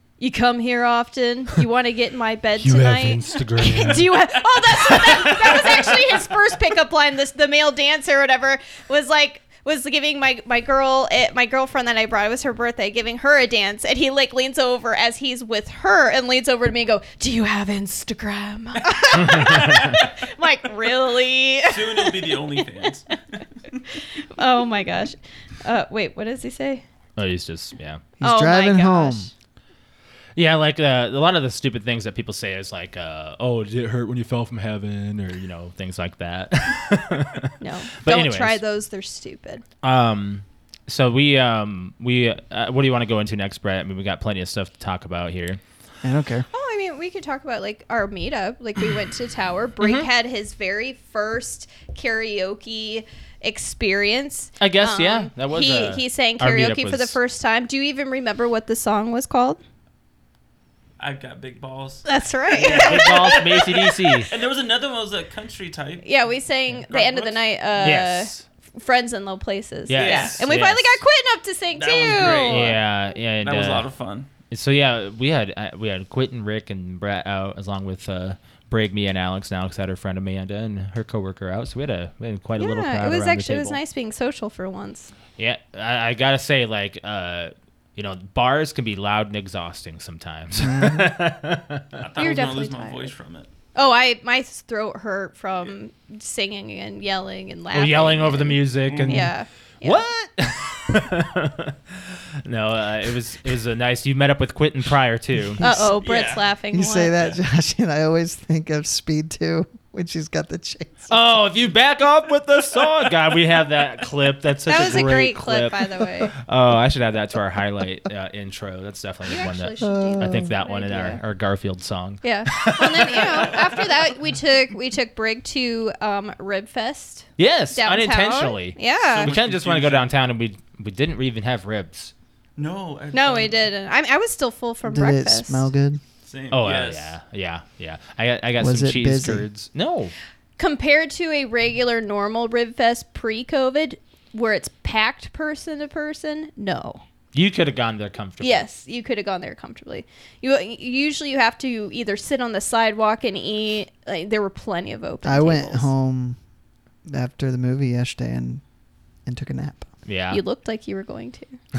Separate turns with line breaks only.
you come here often, you want to get in my bed tonight.
Instagram.
Do you have, Oh, that's that, that was actually his first pickup line. This the male dancer or whatever was like was giving my my girl eh, my girlfriend that I brought. It was her birthday, giving her a dance, and he like leans over as he's with her and leans over to me and go, "Do you have Instagram?" I'm like, really?
Soon it'll be the only fans.
Oh my gosh. Uh, wait, what does he say? Oh
oh, he's just yeah,
He's driving home.
yeah. Like uh, a lot of the stupid things that people say is like, uh, "Oh, did it hurt when you fell from heaven?" or you know things like that.
No,
But
don't
anyways.
try those. They're stupid.
Um, so we um we uh, what do you want to go into next, Brett? I mean, we got plenty of stuff to talk about here.
I don't care.
Oh, I mean, we could talk about like our meetup. Like we went to Tower. Brink had his very first karaoke experience.
I guess
Um,
yeah, that was
he.
uh,
he sang
our meetup
karaoke for the
was-
first time. Do you even remember what the song was called?
I've got big balls.
That's right.
Big balls from ACDC.
And there was another one that was a country type.
yeah, we sang the end of the
Brooks?
night. Uh,
yes.
Friends in low places.
Yes,
Yeah, and we
yes.
finally got Quentin up to sing
That
too.
was
Uh,
great.
Yeah, yeah. And,
That was a
uh,
lot of fun.
So yeah, we had uh, we had Quentin, Rick, and Brett out as long with uh, Brig, me, and Alex. And Alex had her friend Amanda and her coworker out. So we had a we had quite a little crowd
it was
around the
actually it was
table.
nice being social for once.
Yeah, I, I gotta say, like, uh, you know, bars can be loud and exhausting sometimes.
I
You're
thought I was gonna lose
definitely
my
tired.
voice from it.
Oh, I my throat hurt from singing and yelling and laughing.
We're Oh, yelling over the
and-
music and
Yeah. yeah.
what? no, uh, it was it was a nice. You met up with Quentin prior too.
Uh oh, Brett's
Yeah.
laughing.
You say
What?
that, Josh, and I always think of Speed 2 when she's got the chase.
Oh, if you back up with the song, God, we have that clip. That's such
That was
a, great
clip, by the way.
Oh, I should add that to our highlight uh, intro. That's definitely
You
one
actually
Uh,
that
should do
I
that.
think that
Good
one in our,
idea.
our Garfield song.
Yeah. And then you know, after that, we took we took Brig to um, Ribfest
Yes,
downtown.
unintentionally.
Yeah.
We kind of just want to go downtown, and we we didn't even have ribs.
No. I,
no, we didn't. I, I was still full from
Did
breakfast.
it smell good?
Same.
Oh uh,
yes.
yeah, yeah, yeah. I got I got
Was
some
it
cheese
busy?
curds. No,
compared to a regular normal Ribfest pre-COVID, where it's packed person to person. No.
you could have gone there comfortably.
Yes, you could have gone there comfortably. You usually you have to either sit on the sidewalk and eat. Like, there were plenty of open.
I went
tables.
home after the movie yesterday and and took a nap.
Yeah.
You looked like you were going to.